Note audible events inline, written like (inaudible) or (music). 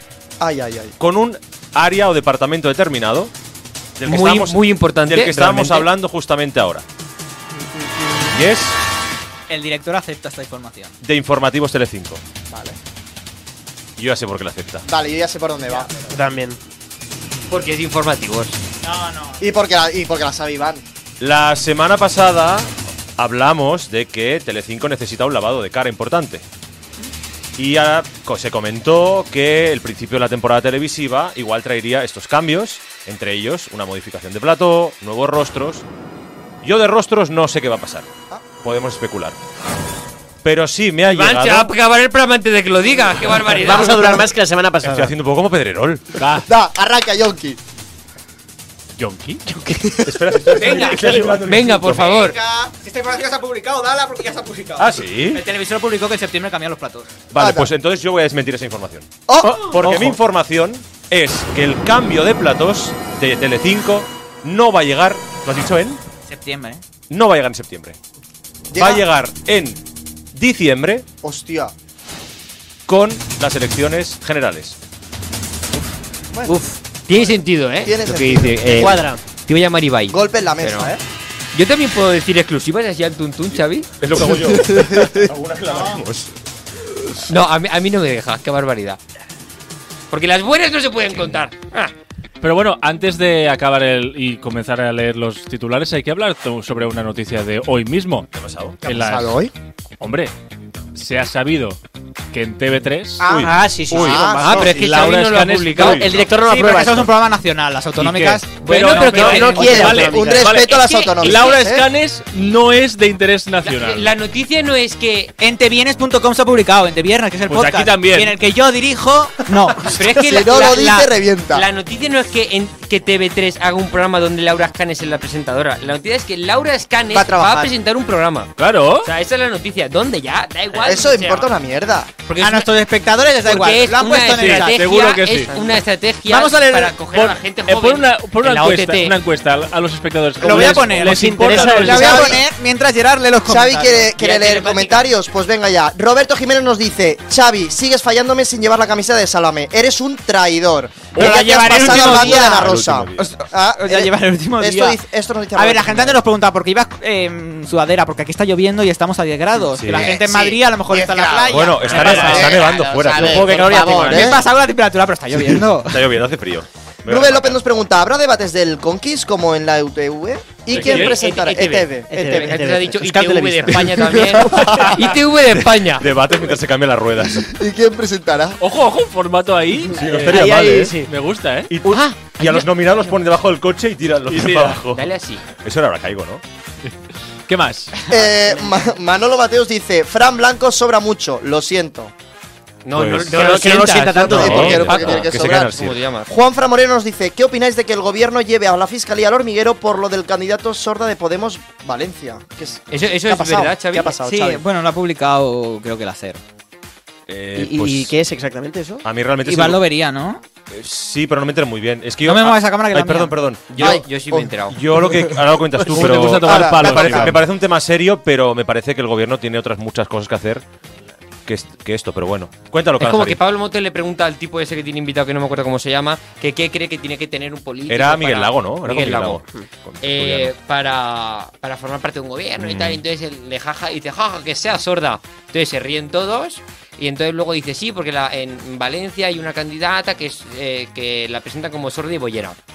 ay, ay, ay. con un área o departamento determinado. Del que Muy, estábamos- muy importante. Del que estábamos realmente. hablando justamente ahora. Y es El director acepta esta información. de Informativos Telecinco. Vale. Yo ya sé por qué la acepta. Vale, yo ya sé por dónde va. Yo También. Porque es informativo. No, no. Y porque la, y porque la sabe Iván. La semana pasada hablamos de que Telecinco necesita un lavado de cara importante. Y ah, co- se comentó que el principio de la temporada televisiva igual traería estos cambios, entre ellos una modificación de plató, nuevos rostros. Yo de rostros no sé qué va a pasar. Podemos especular. Pero sí, me ha Iván, se va a llegado. acabar el programa antes de que lo digas. ¡Qué barbaridad! Eh, Vamos a durar más que la semana Estoy pasada. haciendo un poco como Pedrerol. Va, Da, arranca, Yonki. Ah, Yonki. Espera, (laughs) Venga, venga, por favor. Si esta información ya se ha publicado, dala porque ya se ha publicado. Ah, sí. El televisor publicó que en septiembre cambian los platos. Vale, Anda. pues entonces yo voy a desmentir esa información. Oh, Porque Ojo. mi información es que el cambio de platos de Telecinco no va a llegar, ¿lo has dicho en? Septiembre, ¿eh? No va a llegar en septiembre. llega- Va a llegar en diciembre Hostia. con las elecciones generales. Bueno, Uf, tiene sentido, ¿eh? Tiene Lo que sentido. dice, eh, Cuadra. Te voy a llamar Ibai. golpe en la mesa, Pero- ¿eh? Yo también puedo decir exclusivas así al tuntún, Xavi. Es lo que hago yo. (laughs) No, a mí, a mí no me dejas, qué barbaridad. Porque las buenas no se pueden contar. Ah, Pero bueno, antes de acabar el, y comenzar a leer los titulares, hay que hablar to- sobre una noticia de hoy mismo. ¿Qué ha pasado? hoy? Hombre, se ha sabido que en TV3 Uy. Ah, sí, sí. Uy. sí. Ah, Ah, pero es que Laura Xavi no lo ha Escanes- publicado. Uy. El director no lo sí, porque eso aprueba. es esto. un programa nacional, las autonómicas. ¿Y qué? Bueno, pero que pero- no quiere, vale, un vale. respeto a las Es que autonomías. Laura ¿eh? Escanes no es de interés La, nacional. la noticia no es que. En teviernes.com se ha publicado, en Teviernes, que es el Pues podcast. aquí también. Y en el que yo dirijo, no. Pero es que Si la, no la- lo dice, la- revienta. la noticia no es que, en, que TV3 haga un programa donde Laura Escanes es la presentadora. La noticia es que Laura Escanes va Va a a, trabajar. presentar un programa. Claro. O sea, esa es la noticia. ¿Dónde ya? Da igual. Eso o sea, importa una mierda. Porque es Ah, a una- nuestros espectadores les da igual. Porque es Lo han una puesto en el estrategia, chat. Seguro que sí. es una estrategia Vamos a leer- para coger a la gente eh, joven. pon una, pon una en la encuesta, OTT. una encuesta a, a los espectadores. Lo voy a Les- poner, Les os importa interesa lo que el- La voy a Xavi- poner mientras Gerard lee los Xavi comentarios. quiere, quiere Ya leer telepática. comentarios, pues venga ya. Roberto Jiménez nos dice, Xavi, sigues fallándome sin llevar la camisa de Salame. Eres un traidor. Pero Ya la te has llevaré el pasado último hablando día. de Ana El Rosa. último día. Os- Ah, os la eh, llevaré el último esto día. dice- esto nos dice A ver, la Roberto. gente nos pregunta, porque ibas eh, en sudadera, porque aquí está lloviendo y estamos a 10 grados. Sí. Que la gente en Sí, Madrid a lo mejor Diez está en la grados. playa. Bueno, está, pasa neva- nada, está nevando fuera. Xavi, Supongo que por no habría favor, timón, Me ¿eh? ¿eh? pasa algo la temperatura, pero está lloviendo. Está lloviendo, hace frío. Me voy a Rubén López matar. nos pregunta, ¿habrá debates del Conquist como en la UTV? ¿Y E ¿De quién quién? presentará? E ETV. ETV. Antes ETV. ha dicho Euskal ITV de Televisión. España también. (laughs) ITV de España. Debates mientras se cambian las (laughs) ruedas. ¿Y (laughs) quién presentará? Ojo, ojo, un formato ahí. no eh, estaría Ahí, mal, ahí, ¿eh? sí. Me gusta, ¿eh? Y, Ah, y a los nominados los ponen debajo del coche y tiran los Y pies tira. para abajo. Dale así. Eso era ahora caigo, ¿no? Ah, ¿Qué más? Eh, Ma- Manolo Mateos dice, Fran Blanco sobra mucho, lo siento. No, Pues- Que no, no, no- que no lo sientas. sienta tanto de- porque- porque Paco, tiene que ah, se sobrar. queden al ¿Cómo te cien. llamas? Juan Fra Moreno nos dice, ¿qué opináis de que el gobierno lleve a la fiscalía al hormiguero por lo del candidato sorda de Podemos Valencia? ¿Qué es- Eso, eso ¿Qué ha es pasado? verdad, Ah, Xavi. ¿Qué ha pasado, Sí, Xavi? bueno, lo ha publicado, creo que la SER. Eh, ¿Y, pues, y qué es exactamente eso? A mí realmente Iván sí- lo vería, ¿no? Eh, Sí, pero no me enteré muy bien. Es que No yo. me ah, muevas esa cámara que ay, la mía. perdón, perdón. Yo, Ay, yo sí oh, me he enterado. Yo lo que. Ahora lo cuentas tú, ¿Cómo pero. te gusta ahora, tomar me palos? me, parece, tío? me parece un tema serio, pero me parece que el gobierno tiene otras muchas cosas que hacer que, es- que esto, pero bueno. Cuéntalo, Es como que Carlos. Pablo Mote le pregunta al tipo ese que tiene invitado, que no me acuerdo cómo se llama, que qué cree que tiene que tener un político. Era Miguel para- Lago, ¿no? Era con Miguel Lago. Con- Eh, para, para formar parte de un gobierno y Mm. tal. Entonces él le jaja y dice, jaja, que sea sorda. Entonces se ríen todos. Y entonces luego dice, sí, porque la- en Valencia hay una candidata que, es, eh, que la presenta como sorda y bollera.